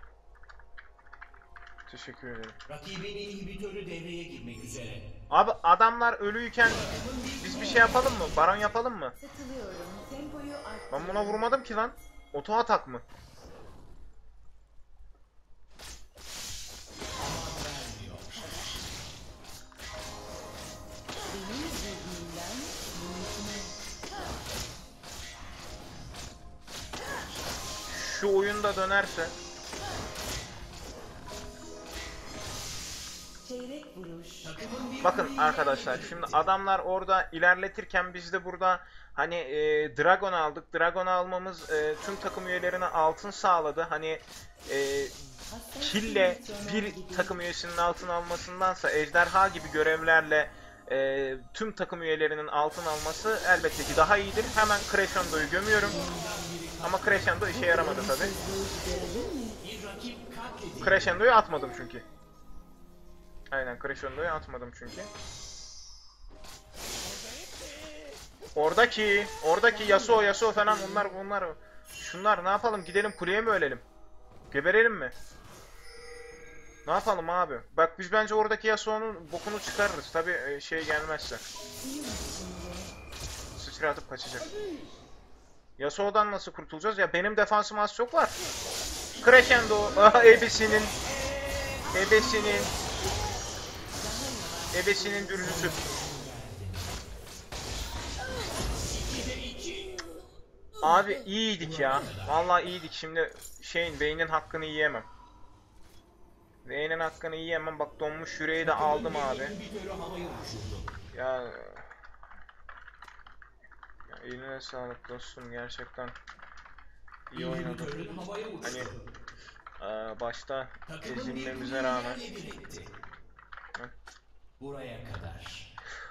Teşekkür ederim. Rakibin inhibitörü devreye girmek üzere. Abi adamlar ölüyken biz bir şey yapalım mı? Baron yapalım mı? Katılıyorum. Tempoyu arttır. Ben buna vurmadım ki lan. Oto atak mı? Benim. Şu oyunda dönerse Bakın arkadaşlar şimdi adamlar orada ilerletirken biz de burada hani e, Dragon aldık. Dragon almamız e, tüm takım üyelerine altın sağladı. Hani e, kille bir takım üyesinin altın almasındansa ejderha gibi görevlerle e, tüm takım üyelerinin altın alması elbette ki daha iyidir. Hemen Crescendo'yu gömüyorum. Ama Crescendo işe yaramadı tabi. Crescendo'yu atmadım çünkü. Aynen Crescendo'yu atmadım çünkü. Oradaki, oradaki Yasuo, Yasuo falan onlar bunlar. Şunlar ne yapalım gidelim kuleye mi ölelim? Geberelim mi? Ne yapalım abi? Bak biz bence oradaki Yasuo'nun bokunu çıkarırız. Tabi şey gelmezse. Sıçra atıp kaçacak. Yasuo'dan nasıl kurtulacağız? Ya benim defansım az çok var. Crescendo. Ebesi'nin. Ebesi'nin. Ebesi'nin dürüzüsü. Abi iyiydik ya. Vallahi iyiydik. Şimdi şeyin beynin hakkını yiyemem. Beynin hakkını yiyemem. Bak donmuş yüreği de aldım abi. Ya, eline sağlık dostum gerçekten iyi oynadın. Hani eee, başta ezilmemize rağmen yerle bir etti. Hı. Buraya kadar.